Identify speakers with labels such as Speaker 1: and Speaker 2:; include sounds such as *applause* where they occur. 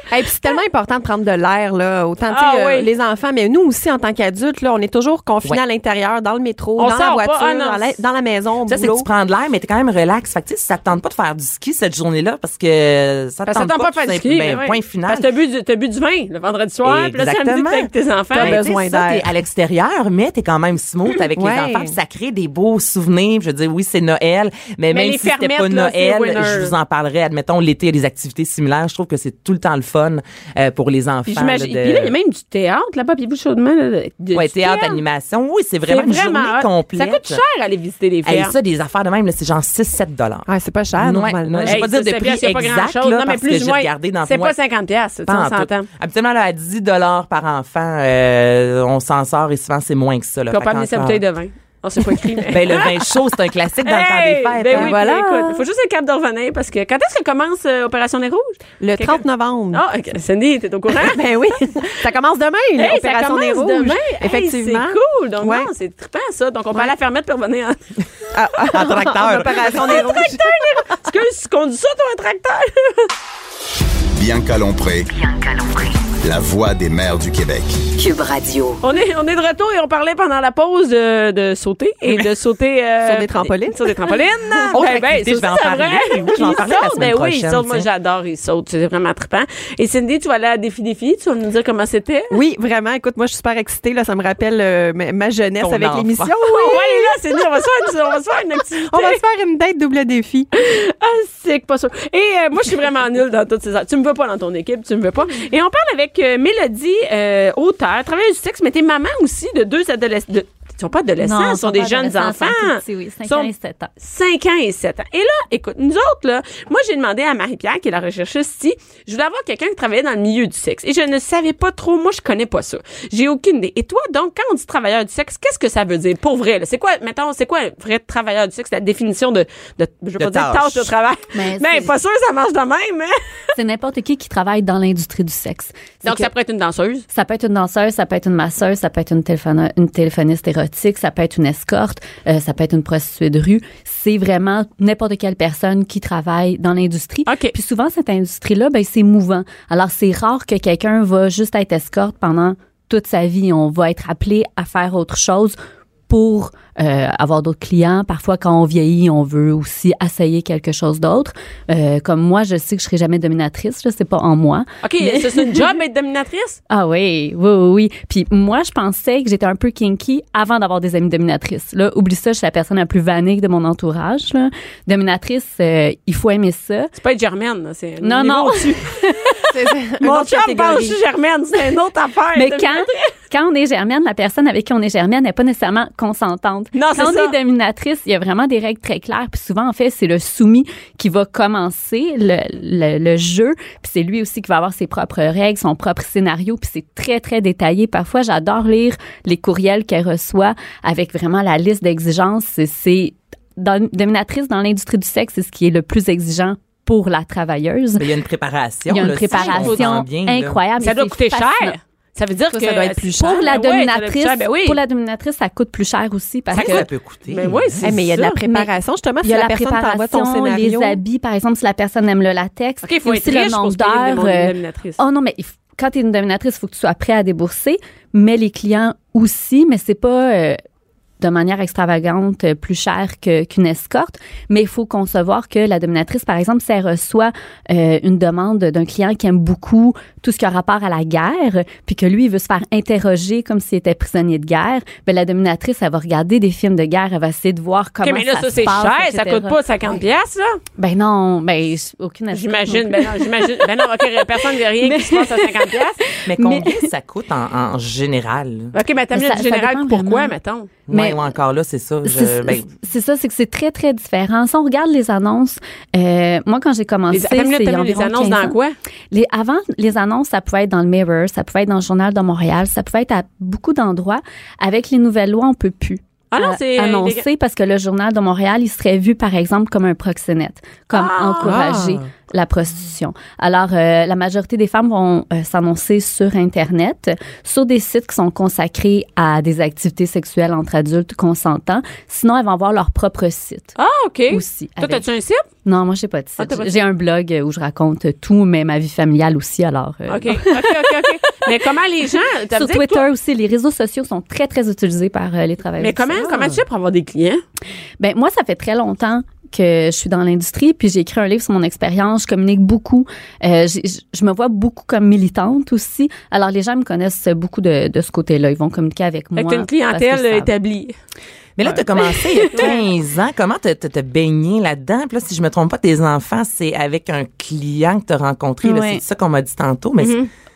Speaker 1: Et puis c'est tellement important de prendre de l'air là, autant tu sais,
Speaker 2: Ah
Speaker 1: euh,
Speaker 2: oui.
Speaker 1: les enfants, mais nous aussi en tant qu'adultes là, on est toujours confinés
Speaker 3: Ouais.
Speaker 1: à l'intérieur, dans le métro,
Speaker 2: On
Speaker 1: dans la
Speaker 2: sort pas.
Speaker 1: voiture,
Speaker 2: Ah non,
Speaker 1: dans, la,
Speaker 2: c'est-
Speaker 1: dans la maison, au
Speaker 3: Ça, c'est que
Speaker 1: boulot.
Speaker 3: tu prends de l'air, mais t'es quand même relax. Fait que, tu sais, ça te tente pas de faire du ski cette journée-là parce que ça te
Speaker 2: Parce que
Speaker 3: tente
Speaker 2: t'as
Speaker 3: pas,
Speaker 2: pas fait de
Speaker 3: tout
Speaker 2: ski.
Speaker 3: simple- ben,
Speaker 2: ben ouais.
Speaker 3: Point final.
Speaker 2: Parce que t'as bu, du- t'as bu du vin le vendredi soir, puis là, samedi,
Speaker 3: Exactement.
Speaker 2: t'es avec tes enfants.
Speaker 1: T'as
Speaker 3: Ben,
Speaker 1: besoin
Speaker 3: tu sais, ça,
Speaker 1: d'air.
Speaker 3: t'es à l'extérieur, mais t'es quand même smooth avec
Speaker 1: Ouais.
Speaker 3: les enfants. puis Ça crée des beaux souvenirs. Je veux dire, oui, c'est Noël, mais, même
Speaker 2: les
Speaker 3: si c'était pas
Speaker 2: fermettes, là, c'est
Speaker 3: Noël,
Speaker 2: winner.
Speaker 3: je vous en parlerai. Admettons, l'été, il y a des activités similaires. Je trouve que c'est tout le temps le fun euh, pour les enfants.
Speaker 2: Puis j'imagine.
Speaker 3: là, de-
Speaker 2: Puis là, il y a même du théâtre là-bas, puis chaudement. Là, de-
Speaker 3: Ouais,
Speaker 2: du
Speaker 3: théâtre, animation. Oui, c'est vraiment,
Speaker 2: C'est vraiment
Speaker 3: une journée
Speaker 2: hot.
Speaker 3: complète.
Speaker 2: Ça coûte cher aller visiter les
Speaker 3: Hey,
Speaker 2: fermes.
Speaker 3: ça, des affaires de même, là, c'est genre 6-7 dollars.
Speaker 1: Ah, c'est pas cher
Speaker 3: Ouais,
Speaker 1: normalement.
Speaker 3: ouais, je vais pas
Speaker 2: ça,
Speaker 3: dire de
Speaker 2: c'est
Speaker 3: prix
Speaker 2: bien, c'est pas
Speaker 3: exact,
Speaker 2: grand-chose.
Speaker 3: là,
Speaker 2: Non, mais
Speaker 3: parce que
Speaker 2: plus
Speaker 3: j'ai
Speaker 2: ou moins,
Speaker 3: regardé dans
Speaker 2: C'est
Speaker 3: moi.
Speaker 2: pas 50 pièces, on
Speaker 3: Pas en tout.
Speaker 2: s'entend.
Speaker 3: Habituellement, là, à 10 par enfant, euh, on s'en sort et souvent, c'est moins que ça. Là.
Speaker 2: Puis on
Speaker 3: Fait
Speaker 2: peut amener sa
Speaker 3: qu'encore-
Speaker 2: bouteille de vin. On s'est pas écrit. mais-
Speaker 3: Ben, le vin chaud, c'est un classique dans
Speaker 2: Hey,
Speaker 3: le temps des fêtes.
Speaker 2: ben
Speaker 3: hein.
Speaker 2: oui,
Speaker 1: Voilà.
Speaker 2: puis écoute, faut juste être capable de revenir parce que quand est-ce que commence euh, Opération Les Rouges?
Speaker 1: Le
Speaker 2: Quelqu'un-
Speaker 1: 30 novembre.
Speaker 2: Ah, ok. Cindy, t'es au
Speaker 3: *laughs*
Speaker 2: courant?
Speaker 1: *laughs*
Speaker 2: *laughs*
Speaker 1: Ben oui, ça commence demain,
Speaker 2: Hey, ça
Speaker 1: l'opération des
Speaker 2: commence
Speaker 1: rouges.
Speaker 2: demain. Hey,
Speaker 1: Effectivement.
Speaker 2: c'est cool. Donc,
Speaker 1: Ouais.
Speaker 2: non, c'est trippant, ça. Donc, on peut aller à la fermette pour revenir *laughs* en.
Speaker 1: Ah, ah,
Speaker 3: *laughs* En tracteur.
Speaker 1: opération des rouges.
Speaker 2: Excuse, tu conduis ça, toi, un tracteur?
Speaker 4: Bianca Lompré,
Speaker 5: Bianca Lompré.
Speaker 4: la voix des mères du Québec.
Speaker 5: Cube Radio.
Speaker 2: On est, on est de retour et on parlait pendant la pause euh, de, sauter et de sauter
Speaker 3: *laughs*
Speaker 2: euh,
Speaker 1: Sur des trampolines.
Speaker 2: Sur des trampolines. Ben,
Speaker 3: Autre
Speaker 2: ça
Speaker 3: activité, je vais en
Speaker 2: aussi, c'est
Speaker 3: parler.
Speaker 2: vrai.
Speaker 3: Oui, je vais en
Speaker 2: Ils
Speaker 3: parler la
Speaker 2: sautent,
Speaker 3: semaine
Speaker 2: ben oui, ils
Speaker 3: prochaine,
Speaker 2: sautent. Moi,
Speaker 3: tiens.
Speaker 2: j'adore, ils sautent. C'est vraiment trippant. Et Cindy, tu vas aller à Défi Défi. Tu vas nous dire comment c'était. *laughs*
Speaker 1: Oui, vraiment. Écoute, moi, je suis super excitée. Là, ça me rappelle euh, ma ma jeunesse
Speaker 3: Ton
Speaker 1: avec
Speaker 3: enfant.
Speaker 1: l'émission.
Speaker 2: On
Speaker 1: Oui.
Speaker 2: va aller là, Cindy. On va se faire, une- on va se faire une activité.
Speaker 1: On va se faire une date double défi.
Speaker 2: C'est pas sûr. Et euh, moi, je suis vraiment nulle dans toutes ces... Tu me veux pas dans ton équipe, tu me veux pas. Et on parle avec euh, Mélodie, euh, auteur, travailleuse du sexe, mais t'es maman aussi de deux adolescents. De... Ils sont pas adolescents,
Speaker 6: Non,
Speaker 2: ils sont
Speaker 6: pas
Speaker 2: des
Speaker 6: pas
Speaker 2: jeunes enfants.
Speaker 6: adolescents, ils sont tout petits, oui, 5
Speaker 2: Sont-
Speaker 6: ans et 7 ans.
Speaker 2: 5 ans et 7 ans. Et là, écoute, nous autres, là, moi, j'ai demandé à Marie-Pierre, qui est la recherchiste, si je voulais avoir quelqu'un qui travaillait dans le milieu du sexe. Et je ne savais pas trop. Moi, je connais pas ça. J'ai aucune idée. Et toi, donc, quand on dit travailleur du sexe, qu'est-ce que ça veut dire pour vrai? là? C'est quoi, mettons, c'est quoi un vrai travailleur du sexe? La définition de, de je veux
Speaker 3: De
Speaker 2: pas dire tâche
Speaker 3: tâche.
Speaker 2: de travail. Mais *laughs*
Speaker 6: Mais c'est-
Speaker 2: pas sûr que ça marche de même, hein?
Speaker 6: C'est n'importe qui qui travaille dans l'industrie du sexe. C'est
Speaker 2: Donc,
Speaker 6: que-
Speaker 2: ça pourrait être une danseuse.
Speaker 6: ça peut être une danseuse, ça peut être une masseuse, ça peut être une, téléphone- une téléphoniste érotique, ça peut être une escorte, euh, ça peut être une prostituée de rue. C'est vraiment n'importe quelle personne qui travaille dans l'industrie.
Speaker 2: OK.
Speaker 6: Puis souvent, cette industrie-là, ben, c'est mouvant. Alors, c'est rare que quelqu'un va juste être escorte pendant toute sa vie. On va être appelé à faire autre chose pour euh, avoir d'autres clients. Parfois, quand on vieillit, on veut aussi essayer quelque chose d'autre. Euh, comme moi, je sais que je serai jamais dominatrice. Je sais pas en moi.
Speaker 2: OK, ça, c'est une job être dominatrice?
Speaker 6: Ah oui, oui, oui, oui. Puis moi, je pensais que j'étais un peu kinky avant d'avoir des amies dominatrices. Là, oublie ça, je suis la personne la plus vanille de mon entourage. là. Dominatrice, euh, il faut aimer ça.
Speaker 2: C'est pas être germaine, là, c'est.
Speaker 6: Non, non.
Speaker 1: *laughs*
Speaker 6: *laughs*
Speaker 1: C'est- c'est une
Speaker 2: Mon
Speaker 1: autre
Speaker 2: chum pense que
Speaker 1: catégorie.
Speaker 2: je suis germaine, c'est une autre affaire.
Speaker 6: Mais
Speaker 2: être
Speaker 6: quand, quand on est germaine, la personne avec qui on est germaine n'est pas nécessairement consentante.
Speaker 2: Non, Ah, c'est
Speaker 6: quand on
Speaker 2: ça.
Speaker 6: est dominatrice, il y a vraiment des règles très claires. Puis souvent, en fait, c'est le soumis qui va commencer le, le, le jeu. Puis c'est lui aussi qui va avoir ses propres règles, son propre scénario. Puis c'est très, très détaillé. Parfois, j'adore lire les courriels qu'elle reçoit avec vraiment la liste d'exigences. C'est- C'est dans, dominatrice dans l'industrie du sexe, c'est ce qui est le plus exigeant pour la travailleuse.
Speaker 3: Mais Il y a une préparation.
Speaker 6: Il y a une
Speaker 3: là, si je comprends
Speaker 6: préparation
Speaker 3: bien, là.
Speaker 6: incroyable.
Speaker 2: Ça
Speaker 6: et
Speaker 2: doit
Speaker 6: c'est
Speaker 2: coûter
Speaker 6: fascinant.
Speaker 2: cher. Ça veut dire
Speaker 1: Ça,
Speaker 2: que
Speaker 1: ça doit être plus cher.
Speaker 6: Pour
Speaker 2: Ben ouais, ça
Speaker 6: la
Speaker 2: doit être
Speaker 6: dominatrice,
Speaker 2: cher, ben oui.
Speaker 6: pour la dominatrice, ça coûte plus cher aussi parce
Speaker 3: Ça,
Speaker 6: que
Speaker 3: ça peut coûter.
Speaker 2: Mais oui, c'est
Speaker 1: Eh, mais il y a de la
Speaker 2: ça.
Speaker 1: préparation, justement.
Speaker 6: il y
Speaker 1: si
Speaker 6: a la,
Speaker 1: personne t'envoie ton
Speaker 6: préparation, les
Speaker 1: scénario.
Speaker 6: habits, par exemple, si la personne aime le latex,
Speaker 2: OK, il faut
Speaker 6: Et
Speaker 2: être
Speaker 6: aussi
Speaker 2: riche
Speaker 6: le
Speaker 2: pour
Speaker 6: nombre
Speaker 2: se payer une
Speaker 6: d'heures.
Speaker 2: dom-
Speaker 6: euh,
Speaker 2: dominatrice.
Speaker 6: oh non, mais il f- quand tu es une dominatrice, il faut que tu sois prêt à débourser, mais les clients aussi, mais c'est pas. euh, de manière extravagante euh, plus cher que- qu'une escorte. Mais il faut concevoir que la dominatrice, par exemple, si elle reçoit euh, une demande d'un client qui aime beaucoup tout ce qui a rapport à la guerre, puis que lui, il veut se faire interroger comme s'il était prisonnier de guerre, ben la dominatrice, elle va regarder des films de guerre, elle va essayer de voir comment
Speaker 2: OK, mais là, ça,
Speaker 6: ça se
Speaker 2: c'est
Speaker 6: passe,
Speaker 2: cher. Ça
Speaker 6: etc..
Speaker 2: coûte pas 50 piastres, là.
Speaker 6: Ben non, ben aucune escorte non
Speaker 2: J'imagine.
Speaker 6: plus.
Speaker 2: Ben non, j'imagine. Ben non, OK, personne ne dit rien qui se passe à 50 piastres.
Speaker 3: Mais combien ça coûte en, en général?
Speaker 2: OK, mais t'as
Speaker 6: Mais
Speaker 2: mieux
Speaker 6: ça-
Speaker 2: le
Speaker 6: ça
Speaker 2: général.
Speaker 6: dépend
Speaker 2: Pourquoi,
Speaker 6: vraiment.
Speaker 2: mettons?
Speaker 3: Mais
Speaker 6: Mais-
Speaker 3: ou encore là, c'est ça. je-
Speaker 6: C'est
Speaker 3: ben,
Speaker 6: c'est ça, c'est que c'est très, très différent. Si on regarde les annonces, euh, moi, quand j'ai commencé,
Speaker 2: Les,
Speaker 6: c'est
Speaker 2: t'as mieux-
Speaker 6: il y
Speaker 2: t'as
Speaker 6: a
Speaker 2: mieux les
Speaker 6: environ
Speaker 2: annonces
Speaker 6: 15
Speaker 2: dans
Speaker 6: ans.
Speaker 2: quoi?
Speaker 6: Les, avant, les annonces, ça pouvait être dans le Mirror, ça pouvait être dans le Journal de Montréal, ça pouvait être à beaucoup d'endroits. Avec les nouvelles lois, on peut plus
Speaker 2: Ah non,
Speaker 6: euh,
Speaker 2: c'est.
Speaker 6: annoncer parce que le Journal de Montréal, il serait vu, par exemple, comme un proxénète, comme
Speaker 2: Ah!
Speaker 6: encourager la prostitution. Alors, euh, la majorité des femmes vont euh, s'annoncer sur Internet, sur des sites qui sont consacrés à des activités sexuelles entre adultes consentants. Sinon, elles vont avoir leur propre site
Speaker 2: Ah, OK.
Speaker 6: aussi.
Speaker 2: Toi,
Speaker 6: avec-
Speaker 2: t'as-tu un site?
Speaker 6: non, moi, j'ai pas de
Speaker 2: Ah,
Speaker 6: site.
Speaker 2: t'as pas de
Speaker 6: j'ai un blog euh, où je raconte tout, mais ma vie familiale aussi, alors. euh,
Speaker 2: OK, OK, OK,
Speaker 6: *laughs*
Speaker 2: OK. Mais comment les gens. t'as
Speaker 6: Sur
Speaker 2: dit que toi-
Speaker 6: Twitter aussi, les réseaux sociaux sont très, très utilisés par euh, les travailleurs.
Speaker 2: Mais comment, comment tu fais pour avoir des clients?
Speaker 6: Ben, moi, ça fait très longtemps que je suis dans l'industrie, puis j'ai écrit un livre sur mon expérience. Je communique beaucoup. Euh, j'ai- je- je me vois beaucoup comme militante aussi. Alors, les gens me connaissent beaucoup de, de ce côté-là. Ils vont communiquer avec
Speaker 2: Fait que
Speaker 6: moi.
Speaker 2: t'as une
Speaker 6: parce
Speaker 2: clientèle euh,
Speaker 6: que ça-
Speaker 2: établie.
Speaker 3: mais là, tu as commencé
Speaker 6: *laughs*
Speaker 3: il y a 15 ans. Comment t'as t'as- t'as baigné là-dedans? Puis là, si je me trompe pas, tes enfants, c'est avec un client que tu as rencontré. là.
Speaker 6: Ouais.
Speaker 3: C'est ça qu'on m'a dit tantôt. Mais
Speaker 2: Mhm.
Speaker 3: c'est-